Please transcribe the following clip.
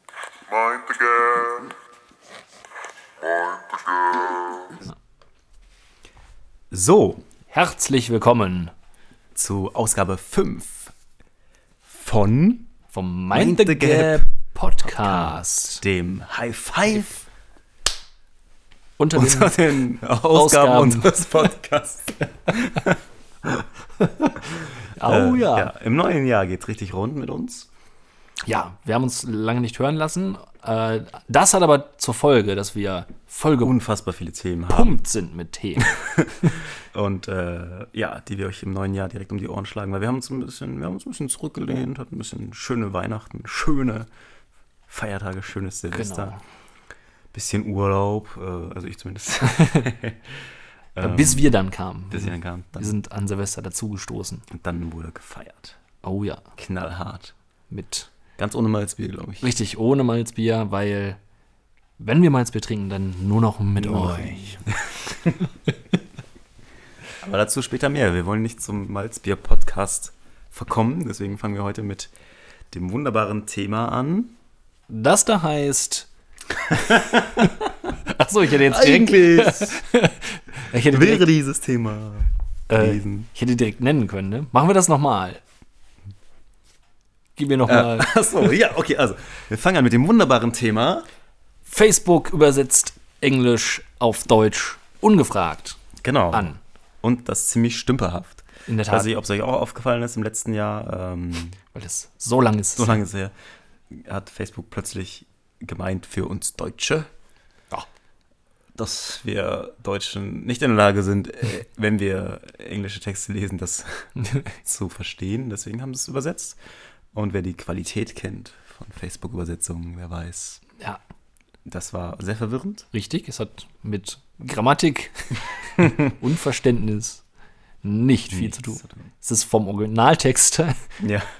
Mind the gap. Mind the gap. So, herzlich willkommen zu Ausgabe 5 von vom Mind Mind, the the Gap, Gap Podcast. dem High Five Unter unter dem, den Ausgaben, Ausgaben. unseres Podcasts. oh Äh, ja. ja. ja. Im neuen Jahr geht's richtig rund mit uns. wir haben uns lange nicht hören lassen. Äh, Das hat aber zur Folge, dass wir vollgepumpt Unfassbar viele Themen haben. sind mit Themen. Und äh, ja, die wir euch im neuen Jahr direkt um die Ohren schlagen, weil wir haben uns ein bisschen, wir haben uns ein bisschen zurückgelehnt, hatten ein bisschen schöne Weihnachten, schöne Feiertage, schönes Silvester. Genau. Bisschen Urlaub, äh, also ich zumindest. Äh, Bis wir dann kamen. Bis ihr dann kam, Wir dann, sind an Silvester dazugestoßen. dann wurde gefeiert. Oh ja, Knallhart. mit Ganz ohne Malzbier, glaube ich. richtig ohne Malzbier, weil wenn wir Malzbier trinken, dann nur noch mit euch. Aber dazu später mehr. Wir wollen nicht zum Malzbier-Podcast verkommen. Deswegen fangen wir heute mit dem wunderbaren Thema an. Das da heißt. Achso, ich hätte jetzt direkt. Eigentlich Ich hätte direkt wäre dieses Thema Äh, gewesen. ich hätte direkt nennen können, ne? Machen wir das nochmal. Gib mir nochmal. mal. Achso, Ah, ja, okay, also wir fangen an mit dem wunderbaren Thema. Facebook übersetzt Englisch auf Deutsch ungefragt Genau. an. Und das ziemlich stümperhaft. In der Ich weiß Tat, nicht, ob es euch auch aufgefallen ist im letzten Jahr. Ähm, weil es so lang ist. so lange ist her. Hat Facebook plötzlich gemeint für uns Deutsche, Ja. dass wir Deutschen nicht in der Lage sind, äh, wenn wir englische Texte lesen, das zu verstehen. Deswegen haben sie es übersetzt. Und wer die Qualität kennt von Facebook-Übersetzungen, wer weiß, ja, das war sehr verwirrend. richtig. Es hat mit Grammatik und Verständnis nicht viel zu tun. Nichts zu tun. Es ist vom Originaltext Ja.